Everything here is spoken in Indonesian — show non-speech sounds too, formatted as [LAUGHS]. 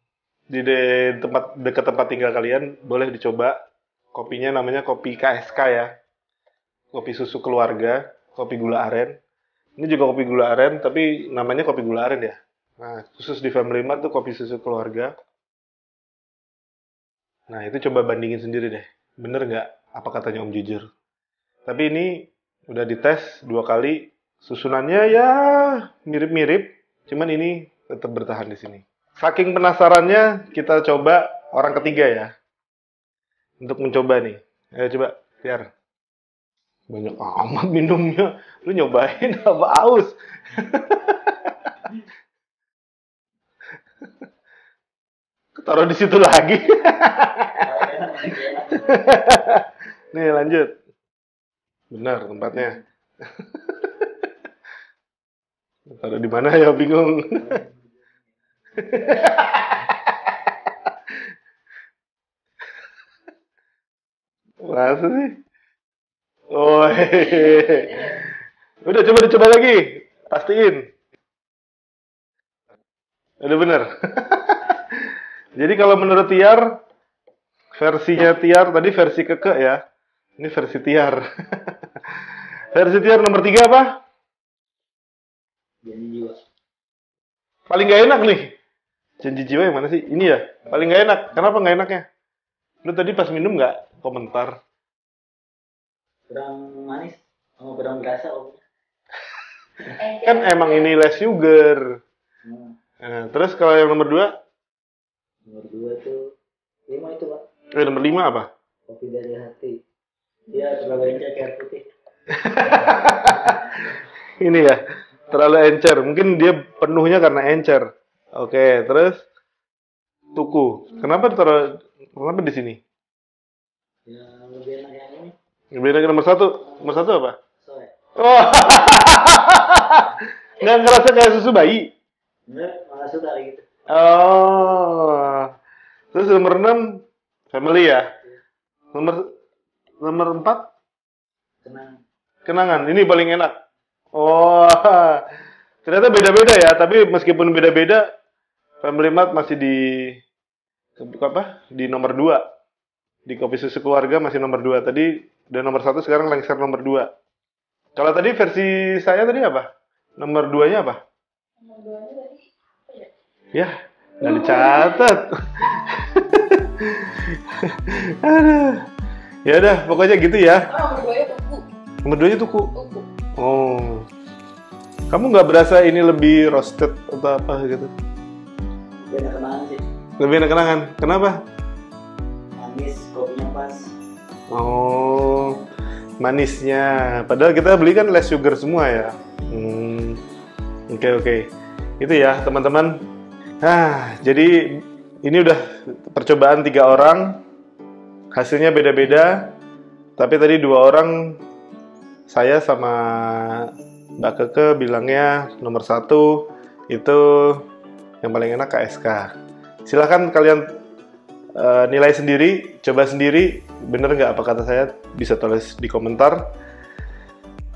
di de- tempat dekat tempat tinggal kalian boleh dicoba. Kopinya namanya kopi KSK ya. Kopi susu keluarga kopi gula aren. Ini juga kopi gula aren tapi namanya kopi gula aren ya. Nah khusus di Family Mart tuh kopi susu keluarga. Nah itu coba bandingin sendiri deh. Bener nggak? Apa katanya Om Jujur? Tapi ini udah dites dua kali. Susunannya ya mirip-mirip. Cuman ini tetap bertahan di sini saking penasarannya kita coba orang ketiga ya. Untuk mencoba nih. Ayo coba biar banyak amat minumnya. Lu nyobain apa aus? [LAUGHS] Taruh di situ lagi. [LAUGHS] Nih lanjut. Benar tempatnya. [LAUGHS] Taruh di mana ya bingung Masa sih? Oh, hehehe. Udah coba dicoba lagi. Pastiin. Udah bener. Jadi kalau menurut Tiar, versinya Tiar tadi versi keke ya. Ini versi Tiar. versi Tiar nomor tiga apa? Paling gak enak nih. Janji jiwa yang mana sih? Ini ya? Paling gak enak. Kenapa gak enaknya? Lu tadi pas minum gak komentar? Kurang manis. Oh, kurang berasa. Oh. [LAUGHS] Kan emang ini less sugar. Hmm. Nah, terus kalau yang nomor dua, Nomor dua tuh lima itu pak. eh, nomor lima apa? Kopi dari hati. Dia terlalu encer air putih. [LAUGHS] Ini ya, terlalu encer. Mungkin dia penuhnya karena encer. Oke, terus tuku. Kenapa taruh? Kenapa di sini? Yang lebih enak yang ini. Lebih enak nomor satu. Nomor satu apa? Soe. Oh, [LAUGHS] nggak ngerasa kayak susu bayi. Enggak, malah suka kayak gitu. Oh, terus nomor enam family ya. Nomor nomor empat Tenang. kenangan. Ini paling enak. Oh, [LAUGHS] ternyata beda-beda ya. Tapi meskipun beda-beda, Family Mart masih di apa? Di nomor 2 Di kopi susu keluarga masih nomor 2 Tadi udah nomor satu sekarang lengser nomor 2 Kalau tadi versi saya tadi apa? Nomor 2-nya apa? Nomor duanya tadi apa ya? Ya, nggak dicatat. Aduh. Ya udah, pokoknya gitu ya. Oh, nomor duanya tuku. Nomor 2-nya tuku. Tuku. Oh. Kamu nggak berasa ini lebih roasted atau apa gitu? Dia enak kenangan sih. Lebih enak kenangan. Kenapa? Oh, manisnya. Padahal kita beli kan less sugar semua ya. Hmm, Oke oke. Itu ya teman-teman. Ah, jadi ini udah percobaan tiga orang. Hasilnya beda-beda. Tapi tadi dua orang saya sama Mbak Keke bilangnya nomor satu itu yang paling enak KSK. Silahkan kalian eh, nilai sendiri, coba sendiri, bener nggak apa kata saya bisa tulis di komentar.